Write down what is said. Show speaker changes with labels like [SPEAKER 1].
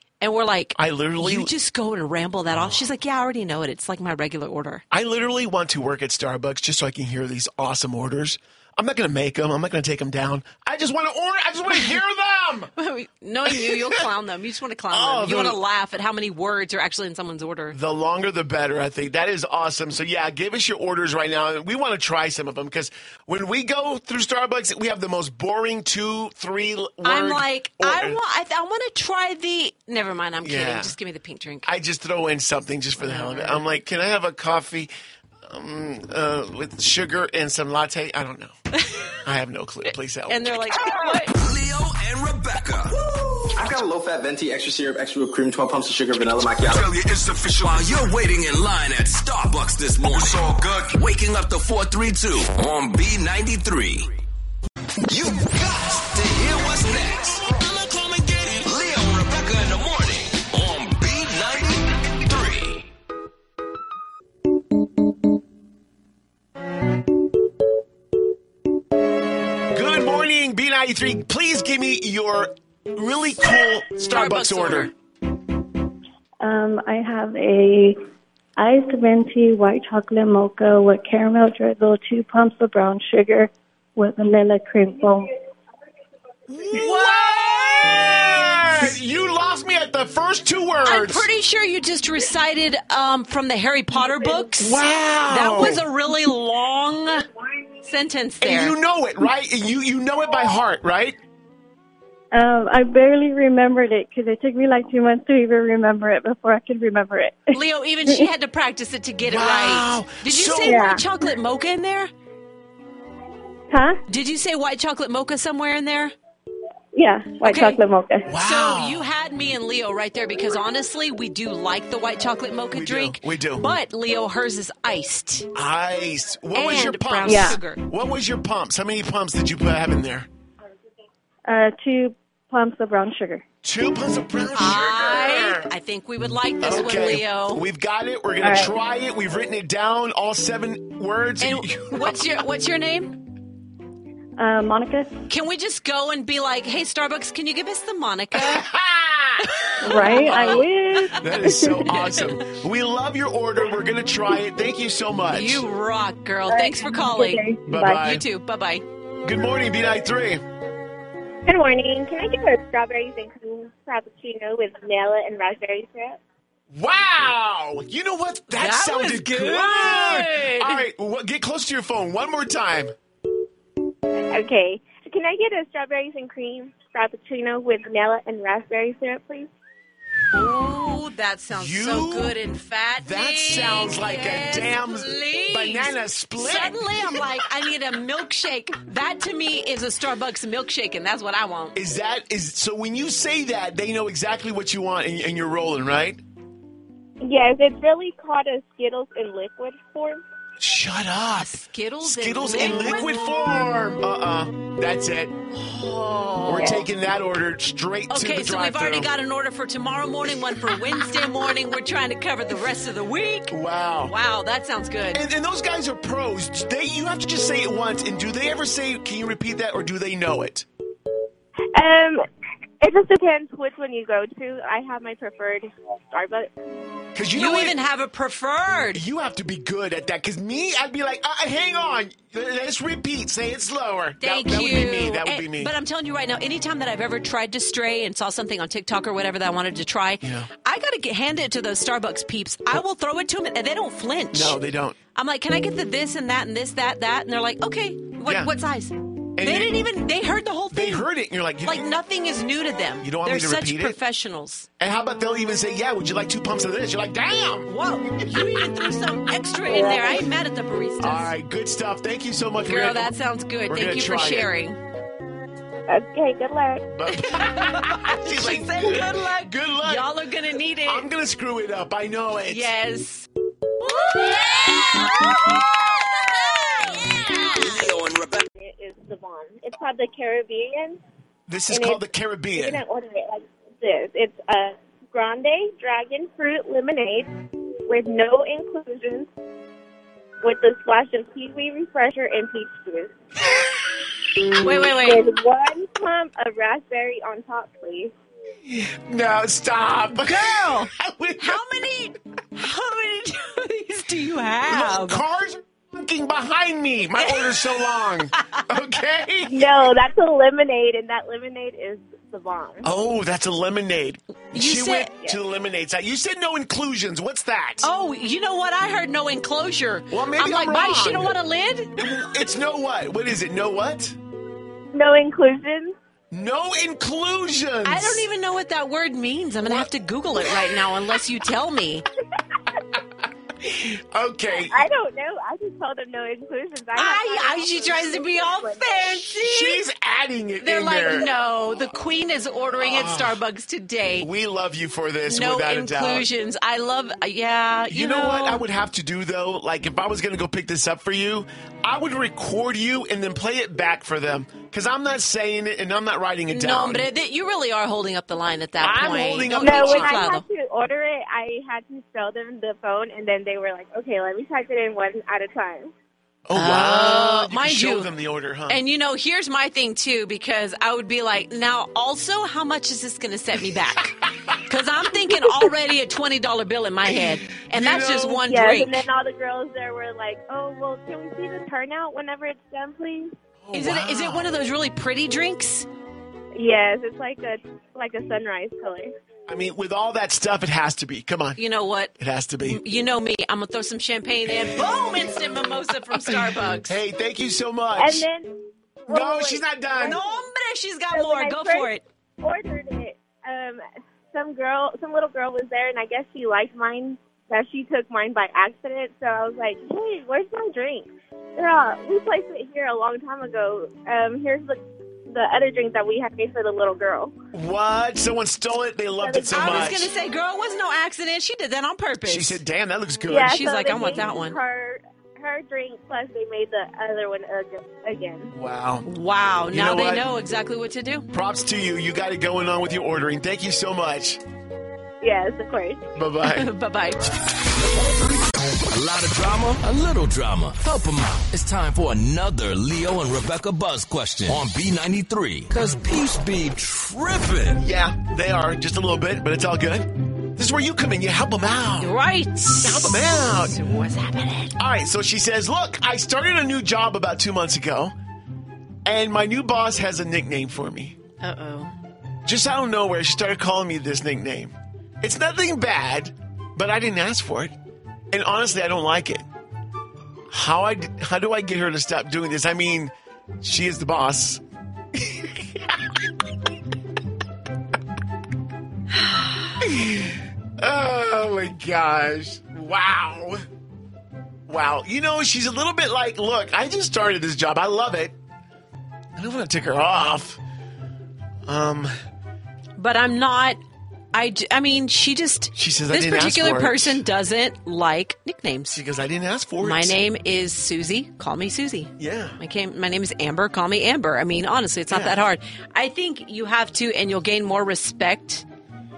[SPEAKER 1] And we're like,
[SPEAKER 2] I literally-
[SPEAKER 1] you just go and ramble that off." She's like, "Yeah, I already know it. It's like my regular order."
[SPEAKER 2] I literally want to work at Starbucks just so I can hear these awesome orders. I'm not going to make them. I'm not going to take them down. I just want to order. I just want to hear them.
[SPEAKER 1] Knowing you, you'll clown them. You just want to clown
[SPEAKER 2] Oh,
[SPEAKER 1] them. You want to
[SPEAKER 2] dude.
[SPEAKER 1] laugh at how many words are actually in someone's order.
[SPEAKER 2] The longer, the better. I think that is awesome. So yeah, give us your orders right now, and we want to try some of them because when we go through Starbucks, we have the most boring two, three. Word
[SPEAKER 1] I'm like, I
[SPEAKER 2] order.
[SPEAKER 1] want, I, th- I want to try the. Never mind, I'm kidding.
[SPEAKER 2] Yeah.
[SPEAKER 1] Just give me the pink drink.
[SPEAKER 2] I just throw in something just for the hell of it. I'm like, can I have a coffee um, uh, with sugar and some latte? I don't know. I have no clue. Please help.
[SPEAKER 1] And they're like, what?
[SPEAKER 3] Leo and Rebecca.
[SPEAKER 4] I've got a low fat venti, extra syrup, extra whipped cream, 12 pumps of sugar, vanilla macchiato.
[SPEAKER 3] Failure is official. While you're waiting in line at Starbucks this morning. It's all good. Waking up to 432 on B93. You got to hear what's next. I'ma come and get it. Leo and Rebecca in the morning on B93.
[SPEAKER 2] Good morning, B93. Please give me your really cool Starbucks,
[SPEAKER 1] Starbucks
[SPEAKER 2] order.
[SPEAKER 1] order.
[SPEAKER 5] Um, I have a iced venti white chocolate mocha with caramel drizzle, two pumps of brown sugar with vanilla cream foam.
[SPEAKER 2] What? You lost me at the first two words.
[SPEAKER 1] I'm pretty sure you just recited um, from the Harry Potter books.
[SPEAKER 2] Wow.
[SPEAKER 1] That was a really long sentence there.
[SPEAKER 2] And you know it, right? And You you know it by heart, right?
[SPEAKER 5] Um, I barely remembered it because it took me like two months to even remember it before I could remember it.
[SPEAKER 1] Leo, even she had to practice it to get it
[SPEAKER 2] Wow.
[SPEAKER 1] right. Did you
[SPEAKER 5] So-
[SPEAKER 1] say
[SPEAKER 5] Yeah.
[SPEAKER 1] white chocolate mocha in there?
[SPEAKER 5] Huh?
[SPEAKER 1] Did you say white chocolate mocha somewhere in there?
[SPEAKER 5] Yeah, white
[SPEAKER 1] Okay.
[SPEAKER 5] chocolate mocha.
[SPEAKER 1] So you had me and Leo right there because honestly, we do like the white chocolate mocha
[SPEAKER 2] We do.
[SPEAKER 1] drink.
[SPEAKER 2] We do.
[SPEAKER 1] But Leo, hers is iced.
[SPEAKER 2] Ice. What was
[SPEAKER 1] And
[SPEAKER 2] your
[SPEAKER 1] brown
[SPEAKER 2] pumps?
[SPEAKER 1] Yeah. sugar.
[SPEAKER 2] What was your pumps? How many pumps did you put have in there?
[SPEAKER 5] Uh, two pumps of brown sugar.
[SPEAKER 2] Two pumps of brown sugar.
[SPEAKER 1] I, I think we would like this one, Leo.
[SPEAKER 2] We've got it. We're gonna
[SPEAKER 1] All right.
[SPEAKER 2] try it. We've written it down, all seven words.
[SPEAKER 1] And what's your what's your name?
[SPEAKER 5] Uh, Monica,
[SPEAKER 1] Can we just go and be like, hey Starbucks, can you give us the Monica?
[SPEAKER 5] right? I wish.
[SPEAKER 2] That is so awesome. We love your order. We're gonna try it. Thank you so much.
[SPEAKER 1] You rock, girl. Thanks for calling.
[SPEAKER 2] Bye bye.
[SPEAKER 1] You too. Bye bye.
[SPEAKER 2] Good morning, B night three.
[SPEAKER 6] Good morning. Can I get a strawberries and cream frappuccino with vanilla and raspberry syrup?
[SPEAKER 2] Wow! You know what? That,
[SPEAKER 6] That
[SPEAKER 2] sounded
[SPEAKER 6] was
[SPEAKER 2] good.
[SPEAKER 6] good.
[SPEAKER 2] All right, wh- get close to your phone one more time.
[SPEAKER 6] Okay. Can I get a strawberries and cream frappuccino with vanilla and raspberry syrup, please?
[SPEAKER 1] Ooh, that sounds so good and fat.
[SPEAKER 2] That sounds like a damn banana split.
[SPEAKER 1] Suddenly, I'm like, I need a milkshake. That to me is a Starbucks milkshake, and that's what I want.
[SPEAKER 2] Is that is so? When you say that, they know exactly what you want, and, and you're rolling, right?
[SPEAKER 6] Yes, it's really called a Skittles in liquid form.
[SPEAKER 2] Shut up.
[SPEAKER 1] Skittles,
[SPEAKER 2] Skittles in liquid form. Uh uh That's it. We're taking that order straight to
[SPEAKER 1] Okay,
[SPEAKER 2] the drive
[SPEAKER 1] so we've already got an order for tomorrow morning, one for Wednesday morning. We're trying to cover the rest of the week.
[SPEAKER 2] Wow.
[SPEAKER 1] Wow, that sounds good.
[SPEAKER 2] And, and those guys are pros. They you have to just say it once. And do they ever say, "Can you repeat that?" Or do they know it?
[SPEAKER 6] Um, it just depends which one you go to. I have my preferred Starbucks.
[SPEAKER 2] Because you,
[SPEAKER 1] You even have a preferred.
[SPEAKER 2] You have to be good at that. Because me, I'd be like, uh, "Hang on, let's repeat. Say it slower." That-
[SPEAKER 1] Thank
[SPEAKER 2] that,
[SPEAKER 1] you.
[SPEAKER 2] would be me. That would
[SPEAKER 1] And-
[SPEAKER 2] be me.
[SPEAKER 1] But I'm telling you right now, anytime that I've ever tried to stray and saw something on TikTok or whatever that I wanted to try, I got to hand it to those Starbucks peeps. I will throw it to them, and they don't flinch.
[SPEAKER 2] no, they don't.
[SPEAKER 1] I'm like, can I get the this and that and this that that? And they're like, okay, what
[SPEAKER 2] Yeah.
[SPEAKER 1] what size? they
[SPEAKER 2] you-
[SPEAKER 1] didn't even they heard the whole
[SPEAKER 2] They
[SPEAKER 1] thing.
[SPEAKER 2] heard it, and you're like, you,
[SPEAKER 1] like nothing is new to them.
[SPEAKER 2] You don't want
[SPEAKER 1] they're
[SPEAKER 2] me to
[SPEAKER 1] such
[SPEAKER 2] repeat it?
[SPEAKER 1] professionals.
[SPEAKER 2] And how about they'll even say, "Yeah, would you like two pumps of this?" You're like, "Damn."
[SPEAKER 1] Whoa, you even threw some extra in there. I ain't mad at the baristas.
[SPEAKER 2] All right, good stuff. Thank you so much, We're
[SPEAKER 1] Girl,
[SPEAKER 2] gonna-
[SPEAKER 1] that sounds good.
[SPEAKER 2] we're
[SPEAKER 1] Thank
[SPEAKER 2] gonna
[SPEAKER 1] you for
[SPEAKER 2] try it.
[SPEAKER 1] sharing.
[SPEAKER 6] Okay, good luck.
[SPEAKER 2] She's
[SPEAKER 1] She
[SPEAKER 2] like,
[SPEAKER 1] said, good luck.
[SPEAKER 2] Good luck.
[SPEAKER 1] Y'all are gonna need it.
[SPEAKER 2] I'm gonna screw it up. I know it.
[SPEAKER 1] Yes.
[SPEAKER 3] Leo and Rebecca.
[SPEAKER 6] It is the one. It's called the Caribbean.
[SPEAKER 2] This is
[SPEAKER 6] And
[SPEAKER 2] called the
[SPEAKER 6] You're
[SPEAKER 2] Caribbean.
[SPEAKER 6] gonna order it like this. It's a grande dragon fruit lemonade with no inclusions, with a splash of kiwi refresher and peach juice.
[SPEAKER 1] Wait, wait, wait.
[SPEAKER 6] With one pump of raspberry on top, please.
[SPEAKER 2] No, stop,
[SPEAKER 1] Girl,
[SPEAKER 2] how
[SPEAKER 1] many, how many of these do you have?
[SPEAKER 2] Look, cars are fucking behind me. My order's so long. Okay.
[SPEAKER 6] No, that's a lemonade, and that lemonade is the bomb.
[SPEAKER 2] Oh, that's a lemonade.
[SPEAKER 6] You
[SPEAKER 2] she
[SPEAKER 6] said-
[SPEAKER 2] went to the lemonade side. You said no inclusions. What's that?
[SPEAKER 1] Oh, you know what? I heard no enclosure.
[SPEAKER 2] Well, maybe
[SPEAKER 1] I'm
[SPEAKER 2] I'm
[SPEAKER 1] like,
[SPEAKER 2] wrong.
[SPEAKER 1] "Why she don't want a lid?
[SPEAKER 2] It's no what? What is it? No what?
[SPEAKER 6] No inclusions.
[SPEAKER 2] No inclusions.
[SPEAKER 1] I don't even know what that word means. I'm gonna have to Google it right now unless you tell me.
[SPEAKER 2] Okay.
[SPEAKER 6] I don't know. I just told them no inclusions. I,
[SPEAKER 1] I, I she tries to be all fancy.
[SPEAKER 2] She's adding it
[SPEAKER 1] They're
[SPEAKER 2] in
[SPEAKER 1] like,
[SPEAKER 2] there.
[SPEAKER 1] no, the queen is ordering at Starbucks today.
[SPEAKER 2] We love you for this,
[SPEAKER 1] no
[SPEAKER 2] without a doubt.
[SPEAKER 1] inclusions. I love. Yeah, you,
[SPEAKER 2] You, know, what I would have to do though? Like if I was gonna go pick this up for you, I would record you and then play it back for them. Cause I'm not saying it and I'm not writing it
[SPEAKER 1] No,
[SPEAKER 2] down.
[SPEAKER 1] hombre, that you really are holding up the line at that
[SPEAKER 2] I'm
[SPEAKER 1] point.
[SPEAKER 2] holding
[SPEAKER 1] Don't
[SPEAKER 2] up
[SPEAKER 1] be
[SPEAKER 2] the
[SPEAKER 6] No, when I
[SPEAKER 1] chiflado.
[SPEAKER 6] had to order it, I had to show them the phone, and then they were like, "Okay, let me type it in one at a time."
[SPEAKER 2] oh wow! you
[SPEAKER 1] Uh, mind
[SPEAKER 2] can show
[SPEAKER 1] you-
[SPEAKER 2] them the order, huh?
[SPEAKER 1] And you know, here's my thing too, because I would be like, now also, how much is this going to set me back? Because I'm thinking already a twenty dollar bill in my head, and
[SPEAKER 2] You
[SPEAKER 1] that's just
[SPEAKER 2] know-
[SPEAKER 1] one
[SPEAKER 6] yes,
[SPEAKER 1] drink.
[SPEAKER 6] and then all the girls there were like, "Oh, well, can we see the turnout whenever it's done, please?"
[SPEAKER 1] is it is it one of those really pretty drinks?
[SPEAKER 6] Yes, it's like a like a sunrise color.
[SPEAKER 2] I mean, with all that stuff, it has to be. Come on,
[SPEAKER 1] You know what?
[SPEAKER 2] it has to be.
[SPEAKER 1] You know me. I'm gonna throw some champagne in. Boom! Instant mimosa from Starbucks.
[SPEAKER 2] Hey, thank you so much.
[SPEAKER 6] And then
[SPEAKER 2] no, she's not done.
[SPEAKER 1] No, hombre, she's got
[SPEAKER 6] So when
[SPEAKER 1] more.
[SPEAKER 6] I
[SPEAKER 1] Go
[SPEAKER 6] first
[SPEAKER 1] for it.
[SPEAKER 6] Ordered it. Um, some girl, some little girl was there, and I guess she liked mine. That she took mine by accident. So I was like, "Hey, where's my drink?" Girl, we placed it here a long time ago. Um, here's the the other drink that we had made for the little girl.
[SPEAKER 2] What? Someone stole it. They loved it so
[SPEAKER 1] I
[SPEAKER 2] much.
[SPEAKER 1] was gonna say, girl, it was no accident. She did that on purpose.
[SPEAKER 2] she said, "Damn, that looks good."
[SPEAKER 1] She's
[SPEAKER 6] so
[SPEAKER 1] like,
[SPEAKER 6] they
[SPEAKER 1] I want
[SPEAKER 6] gave
[SPEAKER 1] that one.
[SPEAKER 6] Her her drink plus they made the other one ag- again.
[SPEAKER 2] Wow.
[SPEAKER 1] Wow.
[SPEAKER 2] You
[SPEAKER 1] now
[SPEAKER 2] know
[SPEAKER 1] they
[SPEAKER 2] what?
[SPEAKER 1] know exactly what to do.
[SPEAKER 2] Props to you. You got it going on with your ordering. Thank you so much.
[SPEAKER 6] Yes, of course.
[SPEAKER 2] Bye bye.
[SPEAKER 1] bye bye.
[SPEAKER 3] A lot of drama, a little drama. Help 'em out. It's time for another Leo and Rebecca Buzz question on B93. Cause peeps be tripping.
[SPEAKER 2] Yeah, they are just a little bit, but it's all good. This is where you come in. You help them out.
[SPEAKER 1] Right.
[SPEAKER 2] Help them out.
[SPEAKER 1] What's happening?
[SPEAKER 2] All right, so she says, Look, I started a new job about two months ago, and my new boss has a nickname for me.
[SPEAKER 1] Uh oh.
[SPEAKER 2] Just out of nowhere, she started calling me this nickname. It's nothing bad, but I didn't ask for it. And honestly, I don't like it. How, I, how do I get her to stop doing this? I mean, she is the boss. oh my gosh. Wow. Wow. You know, she's a little bit like, look, I just started this job. I love it. I don't want to take her off. Um,
[SPEAKER 1] But I'm not. I, j- I mean, she just.
[SPEAKER 2] She says, "I
[SPEAKER 1] this
[SPEAKER 2] didn't ask
[SPEAKER 1] particular
[SPEAKER 2] for it."
[SPEAKER 1] person doesn't like nicknames.
[SPEAKER 2] She goes, I didn't ask for it.
[SPEAKER 1] My name is Susie. Call me Susie.
[SPEAKER 2] Yeah.
[SPEAKER 1] My, came, my name is Amber. Call me Amber. I mean, honestly, it's not
[SPEAKER 2] Yeah.
[SPEAKER 1] that hard. I think you have to, and you'll gain more respect